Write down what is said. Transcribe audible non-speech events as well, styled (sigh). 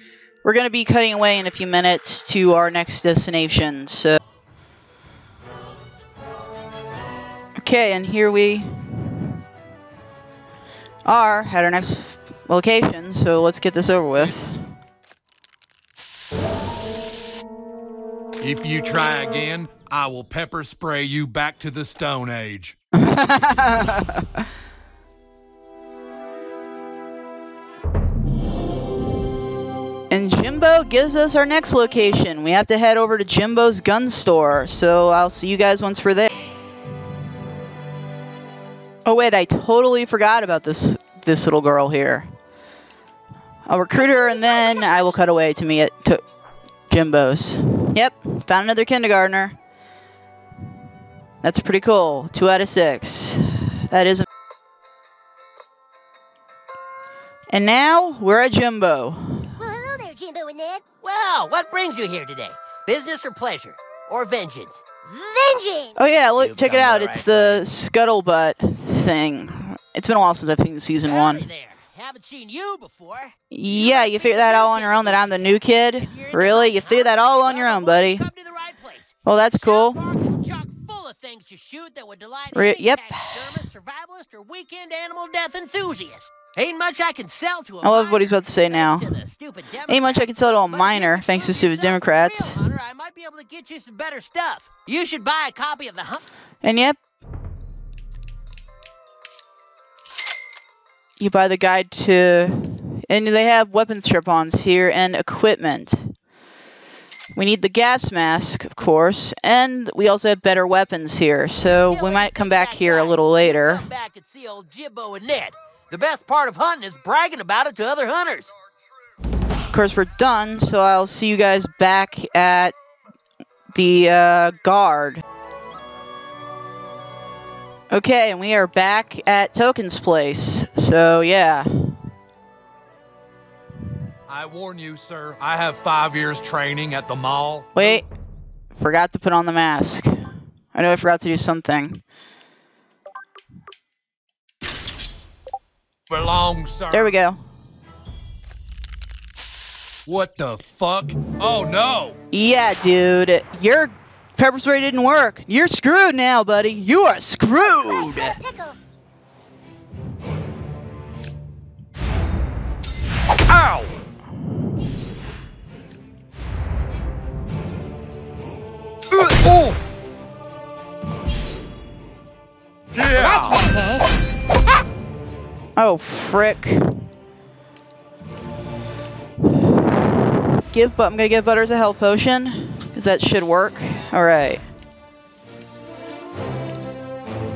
we're going to be cutting away in a few minutes to our next destination, so. Okay, and here we are at our next location, so let's get this over with. If you try again, I will pepper spray you back to the Stone Age. (laughs) And Jimbo gives us our next location. We have to head over to Jimbo's gun store. So I'll see you guys once we're there. Oh wait, I totally forgot about this this little girl here. I'll recruit her and then I will cut away to me at to Jimbo's. Yep, found another kindergartner. That's pretty cool. Two out of six. That is. And now we're at Jimbo. Well, hello there, Jimbo and Ned. Well, what brings you here today? Business or pleasure? Or vengeance? Vengeance! Oh yeah, look, You've check it out. the It's right the place. scuttlebutt thing. It's been a while since I've seen season Howdy one. there. Haven't seen you before. Yeah, you figured that all on your own. That I'm the new kid. And you're in the Really? You figured that all on your own, buddy. Come to the right place. Well, that's cool. South Park is chock full of things to shoot that would delight Re- any yep. taxidermist, survivalist, or weekend animal death enthusiast. Ain't much I can sell to a I love what he's about to say now. to Ain't much I can sell to a But if you minor, thanks to stupid Democrats. hunter, I might be able to get you some better stuff. You should buy a copy of the hunt. And yep. You buy the guide to. And they have weapon strip-ons here and equipment. We need the gas mask, of course, and we also have better weapons here, so we might come back here a little later. Come back and see old Jimbo and Ned. The best part of hunting is bragging about it to other hunters. Of course, we're done, so I'll see you guys back at the uh, guard. Okay, and we are back at Token's place. So, yeah. I warn you, sir, I have five years training at the mall. Wait, forgot to put on the mask. I know I forgot to do something. Belong, sir. There we go. What the fuck? Oh no! Yeah, dude, your pepper spray didn't work. You're screwed now, buddy. You are screwed. Ow! Oh! Yeah! Oh, frick. Give, but I'm gonna give Butters a health potion, because that should work. Alright.